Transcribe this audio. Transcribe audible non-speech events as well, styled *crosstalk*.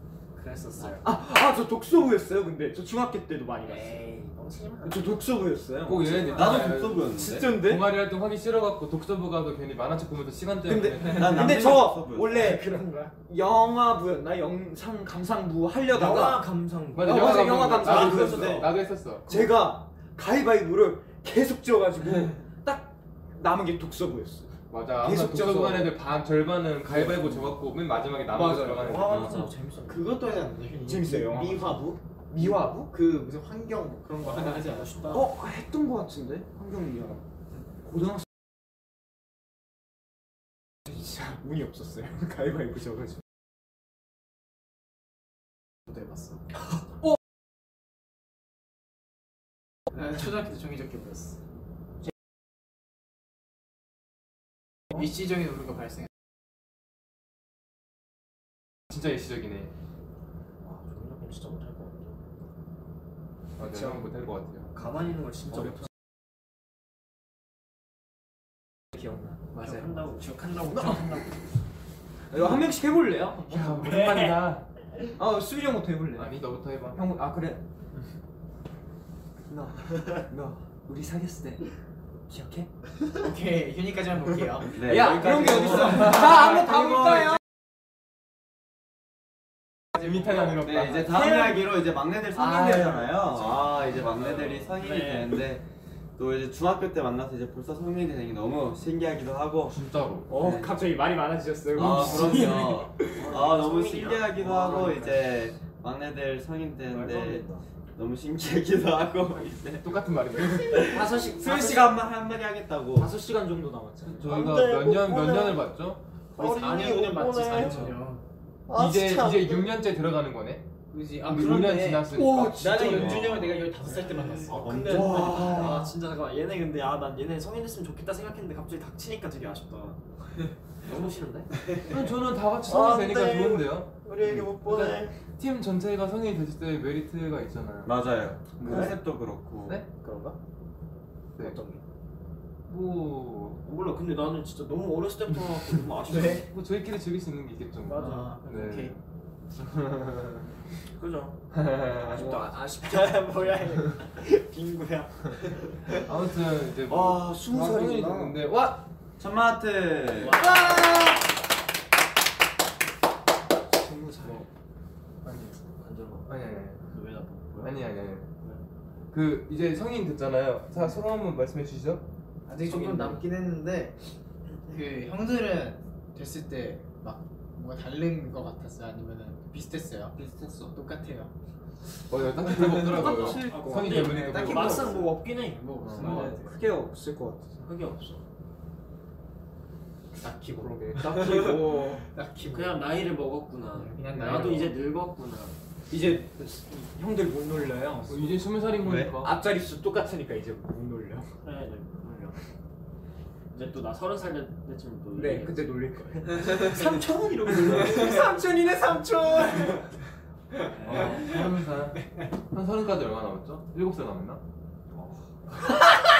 그랬었어요 아저 독서부였어요. 근데 저 중학교 때도 많이 갔어요. 에이 멍치지 마그 저 독서부였어요. 꼭 얘네 나도 독서부였는데. 진짜인데? 동아리 활동 하기 싫어갖고 독서부 가도 괜히 만화책 보면서 시간 때문에 난 근데 남자애가 저 독서부였어. 원래 그런 거야? 영화부였나 영상 감상부 하려다가 영화 감상 맞아 어, 영화 맞아, 감독. 영화 감독. 나도 아, 했었어. 그랬었네. 나도 했었어. 제가 가위바위보를 계속 *laughs* 지어가지고 딱 남은 게 독서부였어. 맞아. 계속 항상 독서부 쪄서. 간 애들 반 절반은 가위바위보 져갖고 맨 마지막에 남은 맞아요. 거 들어가는 와 애들. 감상 재밌었는데 그것도 하지 않나요? 재밌어요, 영화. 미화부? 미화부? 그 무슨 환경 뭐 그런 거 하나 하지 않아? 아쉽다 어 했던 거 같은데 환경미화. 고등학생 진짜 운이 없었어요. *laughs* 가위바위보 져가지고. 해봤어. 나 네, 초등학교 때 종이접기 배웠어. 일시적인 오류가 발생. 진짜 예시적이네. 와, 정답은 아, 진짜 못할 그쵸. 맞아. 것 같아. 형 못할 것 같아요. 가만히 있는 걸 진짜 어렵다. 못해. 기억나. 맞아요. 기억한다고, 기억한다고, 기억한다고. 이거 한 명씩 해볼래요? 야 오랜만이다. 아 수빈이 형부터 해볼래. 네. 아니 너부터 해봐. 형, 아 그래. 너, 너 우리 사귀었을 때 기억해? 오케이 휴니까지만 볼게요. 네. 야 그런 게 어딨어? 나 아무 다 볼까요? 재밌다 나 이런 네 이제 다음 이야기로 이제 막내들 성인 아, 되잖아요. 아 이제 막내들이 성인이 네. 되는데 또 이제 중학교 때 만나서 이제 벌써 성인이 되는 게 너무 신기하기도 하고. 아, 진짜로. 어 갑자기 말이 많아지셨어요. 아 그럼요. 아 너무 성인이야. 신기하기도 와, 하고 그러니까. 이제 막내들 성인 말도 안 되는데 된다. 너무 신기하기도 하고 이제 네, 똑같은 말인데. 다섯 시, 수현 씨가 한 마- 한마디 하겠다고. 5시간 정도 남았잖아요. 저희가 안 돼, 몇 년 못 몇 보내. 년을 봤죠? 어린이 4년 맞지 오늘. 4년. 아, 아, 이제 이제 6년째 들어가는 거네. 그지? 아 아, 6년 그런데 지났으니까. 오, 진짜. 나는 연준이 형을 내가 15살 때 만났어. 아, 근데 와. 아 진짜 잠깐만 얘네 근데 아난 얘네 성인됐으면 좋겠다 생각했는데 갑자기 닥치니까 되게 *laughs* 아쉽다. 너무 싫은데? 그럼 저는 다 같이 안 성인 되니까 돼. 좋은데요. 우리 애기 못 보내. 팀 전체가 성인이 됐을 때 메리트가 있잖아요. 맞아요. 컨셉도 그렇고. 네? 그런가? 네. 어떤 게? 뭐, 몰라. 근데 나는 진짜 너무 어렸을 *laughs* 때부터 와갖고 너무 아쉽다. 뭐 저희끼리 즐길 수 있는 게 있겠죠. 뭐. 맞아. 네. 오케이. *laughs* 그죠? 아쉽다. 아쉽다. 뭐? *laughs* 뭐야? 이거. 빙구야. 아무튼 이제 와, 스무 다 성인이 살이구나. 됐는데 와 천마트. 뭐, 아니 안들어. 아니 아니 너왜 나쁜 뭐, 거야? 아니 아니 아니. 그 이제 성인 됐잖아요. 자 서로 한번 말씀해 주시죠. 아직 조금 남긴 했는데 그 형들은 됐을 때 막 뭔가 다른 거 같았어요? 아니면은 비슷했어요? 비슷했어. 똑같아요. *laughs* 어, 딱히 별거 없더라고요. 똑같이 아, 성인 근데 되면 딱히 그거 막상 뭐 없긴 해. 음. 뭐 무슨 어, 거 맞아. 같아요? 크게 없을 것 같아서. 그게 없어. 딱히 모르고 딱히 뭐 딱히 모르고 그냥 나이를 먹었구나. 그냥 나이를 나도 먹- 이제 늙었구나. *laughs* 이제 형들 못 놀려요. 뭐, 어, 이제 스무 살인 왜? 거니까. 앞자리 수 똑같으니까 이제 못 놀려. 그래, 네, 물려. 이제 또 나 서른 살 때쯤 또. 네, 이제 그때 놀릴 거예요. *laughs* 삼촌 이러고 놀려. 삼촌이네 삼촌. 네. 어. 서른 살한 서른까지 얼마 남았죠? 일곱 살 남았나? 야,